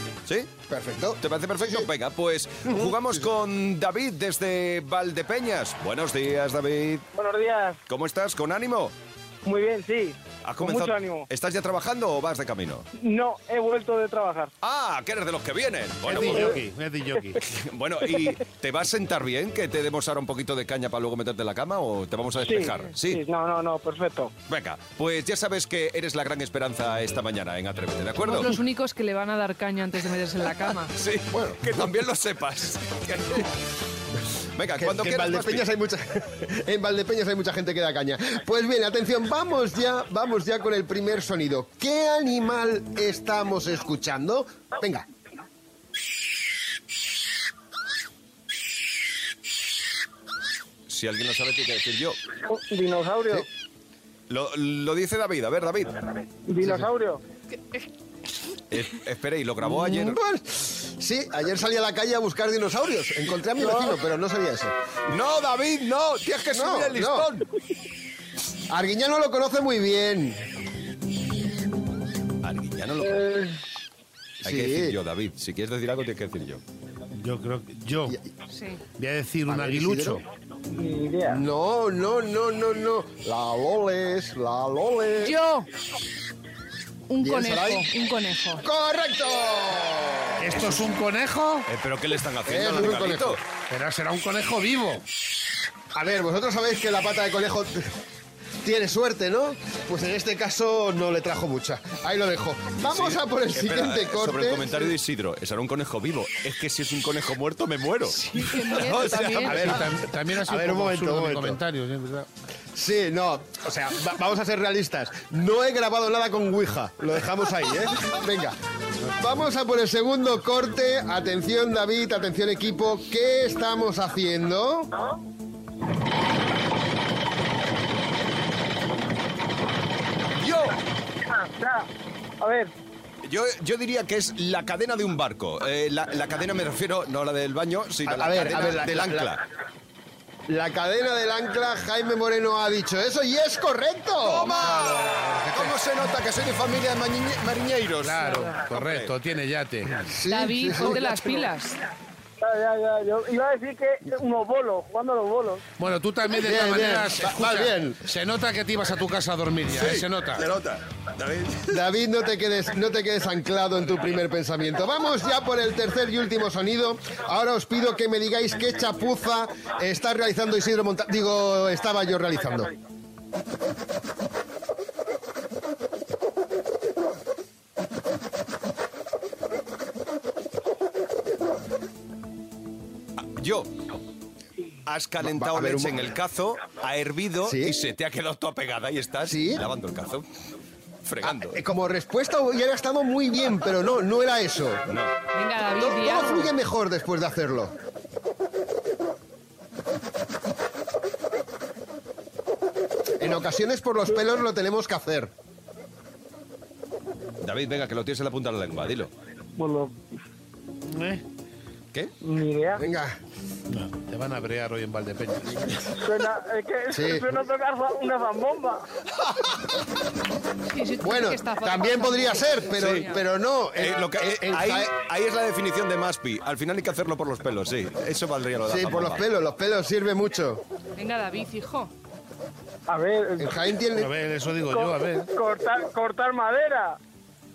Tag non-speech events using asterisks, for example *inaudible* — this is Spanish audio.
¿Sí? Perfecto. ¿Te parece perfecto? Venga, pues jugamos con David desde Valdepeñas. Buenos días, David. Buenos días. ¿Cómo estás? ¿Con ánimo? Muy bien, sí. ¿Has Con comenzado- mucho ánimo. ¿Estás ya trabajando o vas de camino? No, he vuelto de trabajar. Ah, que eres de los que vienen. Bueno, Es de pues- *laughs* jockey, es de jockey. bueno, ¿y te vas a sentar bien? ¿Que te demos ahora un poquito de caña para luego meterte en la cama o te vamos a despejar? No, no, no, perfecto. Venga, pues ya sabes que eres la gran esperanza esta mañana en Atrévete, ¿de acuerdo? Somos los únicos que le van a dar caña antes de meterse en la cama. Sí, bueno, que también lo sepas. Venga, Que- cuando que en quieras. más Valdepeñas hay mucha *laughs* en Valdepeñas hay mucha gente que da caña. Pues bien, atención, vamos ya, vamos ya con el primer sonido. ¿Qué animal estamos escuchando? Venga. pi- Si alguien lo sabe, tiene que decir yo. Oh, dinosaurio. Lo, lo dice David, a ver, David. Dinosaurio. Es- espera, Eh, y lo grabó ayer. Bueno, Mm, pues, Sí, ayer salí a la calle a buscar dinosaurios. Encontré a mi vecino, pero no sabía eso. No, David, no, tienes que No, subir el no. listón. Arguiñano lo conoce muy bien. Alguien ya no lo. Eh, Hay que sí. decir yo, David. Si quieres decir algo, tienes que decir yo. Yo creo que. Yo Sí. voy a decir A un ver, aguilucho. ni idea. No, no, no, no, no. La Loles, la Loles. Yo. Un Bien, conejo, Sarai. *laughs* un conejo. ¡Correcto! ¿Esto es un conejo? Eh, ¿Pero qué le están haciendo Es al un animalito? conejo. Pero será un conejo vivo. A ver, vosotros sabéis que la pata de conejo tiene suerte, ¿no? Pues en este caso no le trajo mucha. Ahí lo dejo. Vamos a por el Espera, siguiente eh, corte. Sobre el comentario de Isidro, ¿es era un conejo vivo? Es que si es un conejo muerto, me muero. qué miedo O sea, también. A a ver, ver, tam- también ha sido a ver, un un poco momento, absurdo un mi momento. comentario, ¿sí? ¿verdad? Sí, no. O sea, va- vamos a ser realistas. No he grabado nada con Ouija. Lo dejamos ahí, ¿eh? Venga. Vamos a por el segundo corte. Atención, David. Atención, equipo. ¿Qué estamos haciendo? yo, A ver, yo, yo diría que es la cadena de un barco. Eh, la, la cadena me refiero, no a la del baño, sino a, A- la a ver, cadena a ver, la- del la- ancla. la- La cadena del ancla, Jaime Moreno ha dicho eso y es correcto. ¡Toma! ¿Cómo se nota que soy de familia de mañi- mariñeiros? Claro, correcto, tiene yate. Sí, David, sí, sí. ponte las pilas. ya, ya, ya, yo iba a decir que unos bolos, jugando a los bolos. Bueno, tú también de esta Bien, manera. bien. se- Va- va escucha, bien. Se nota que te ibas a tu casa a dormir ya, ¿eh? se nota. David, no te, quedes, no te quedes anclado en tu primer pensamiento. Vamos ya por el tercer y último sonido. Ahora os pido que me digáis qué chapuza está realizando Isidro Monta... Digo, estaba yo realizando. Yo. Has Va- calentado va a ver, leche un en mo- el cazo, ha hervido ¿Sí? y se te ha quedado toda pegada y estás ¿Sí? lavando el cazo. Fregando. Eh, Como respuesta hubiera estado muy bien, pero no, no era eso. Venga, David, Todo, di todo algo. fluye mejor después de hacerlo. En ocasiones por los pelos lo tenemos que hacer. David, venga, que lo tienes en la punta de la lengua, dilo. Bolo, ¿Eh? ¿Qué? ni idea. Venga. No, te van a brear hoy en Valdepeñas. Suena, es que Sí. *laughs* suena a tocar za- una zambomba. Sí, sí, Bueno, que está fatal. también podría ser, pero, Sí. pero no. Eh, lo que- eh, En- en ahí, Jaén- ahí es la definición de Maspi. Al final hay que hacerlo por los pelos, sí. Eso valdría lo de Sí, la por los zambomba. pelos, los pelos sirve mucho. Venga, David, hijo. A ver, En Jaén A tiene. ver, eso digo co- yo, a ver. cortar, cortar madera.